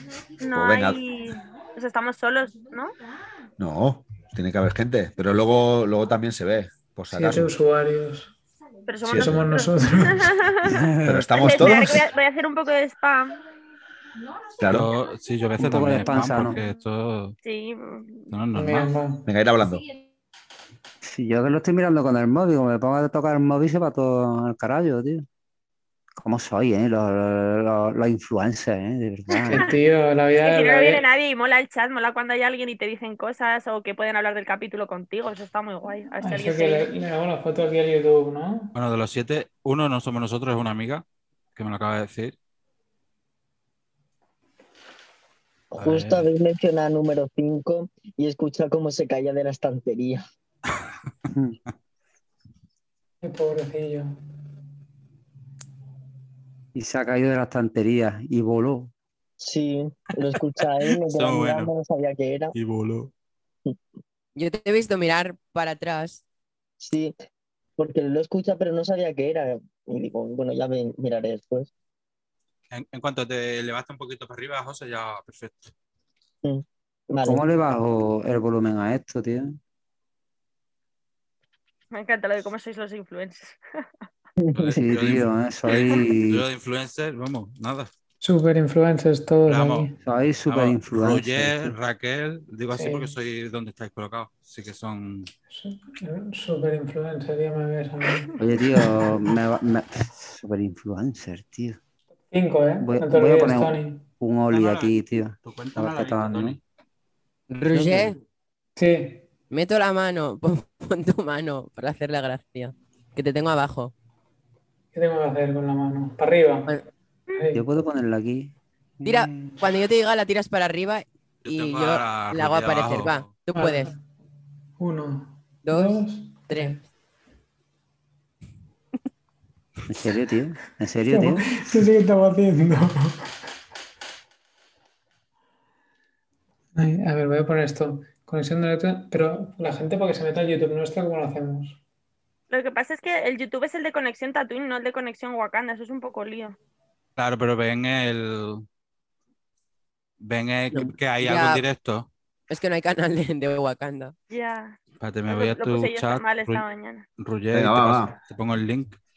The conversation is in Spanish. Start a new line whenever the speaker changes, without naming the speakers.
no
Pues venga.
hay. O sea, estamos solos, ¿no?
No, tiene que haber gente, pero luego, luego también se ve, por si
Siete
acaso.
usuarios.
Pero
Sí,
somos
eso.
Somos
nosotros.
nosotros.
Pero estamos
Espera,
todos.
que Voy a, voy a hacer un poco de spam.
Claro.
Yo- sí, yo a veces
Un poco de
también spam,
panza, ¿no?
porque esto
Sí. mm,
no es
Mira,
normal.
no.
Venga, ir hablando.
Si yo que lo estoy mirando con el móvil, como me pongo a tocar el móvil, se va todo al carajo, tío. ¿Cómo soy, eh? Los, los- los influencers, eh, de
Que,
verdad.
tío, la
Que
vida
si no,
la
no viene
vida-
nadie y mola el chat, mola cuando hay alguien y te dicen cosas o que pueden hablar del capítulo contigo. Eso está muy guay. A ver si
Eso
alguien
que
se-
le, le hago la foto aquí al YouTube, ¿no?
Bueno, de los siete, uno no somos nosotros, es una amiga que me lo acaba de decir. A
Justo
ver.
habéis mencionado número 5 y he escuchado cómo se caía de la estantería.
Qué pobrecillo.
Y se ha caído de la estantería y voló.
Sí, lo escucha él, me quedé
Está bueno.
mirando, no sabía qué era.
Y voló.
Yo te he visto mirar para atrás.
Sí, porque lo escucha, pero no sabía qué era. Y digo, bueno, ya me miraré después.
En, en cuanto te levantas un poquito para arriba, José, ya perfecto.
Vale.
¿Cómo le bajo el volumen a esto, tío?
Me encanta lo de cómo sois los influencers.
Sí,
Pues Yo de-
tío, eh,
Yo
soy,
de influencer, vamos, nada.
Super influencers todos
Vamos.
aquí.
soy super
Vamos,
influencer.
Roger, Raquel, digo así
Sí.
porque soy donde estáis colocados. Así que son.
Super influencer, ya me ves a mí.
Oye, tío, me, va- me- super influencer, tío.
Cinco, ¿eh?
Voy-
no te
voy a
olvides,
poner un-
Tony.
Un Oli
no,
aquí, tío.
Tu cuenta no
Ah,
la he
¿qué tal,
visto,
no?
Tony.
Roger,
Sí,
meto la mano, pon, pon tu mano para hacer la gracia. Que te tengo abajo.
¿qué tengo que hacer con la mano? ¿Para arriba?
Bueno.
Ahí.
Yo puedo ponerla aquí.
Tira,
Mm.
cuando yo te diga, la tiras para arriba y
tengo
yo
a
la hago
Rubia
aparecer.
abajo.
Va, tú
Vale.
puedes.
Uno,
Dos,
dos.
tres.
¿En serio, tío? ¿En serio, tío?
¿Qué sí que estaba haciendo? Ay, a ver, voy a poner esto. Conexión directa, pero la gente para que se meta en YouTube nuestra, ¿cómo lo hacemos?
Lo que pasa es que el YouTube es el de conexión Tatooine, no el de conexión Wakanda. Eso es un poco lío.
Claro, pero ven el. Ven el-
No.
que hay
Ya.
algo en directo.
Es que no hay canal de, de Wakanda.
Ya.
Espérate, me
Lo-
voy a
lo
tu
puse yo
chat.
mal esta
Ru-
mañana.
Roger,
Venga,
te,
va,
paso-
va.
te pongo el link.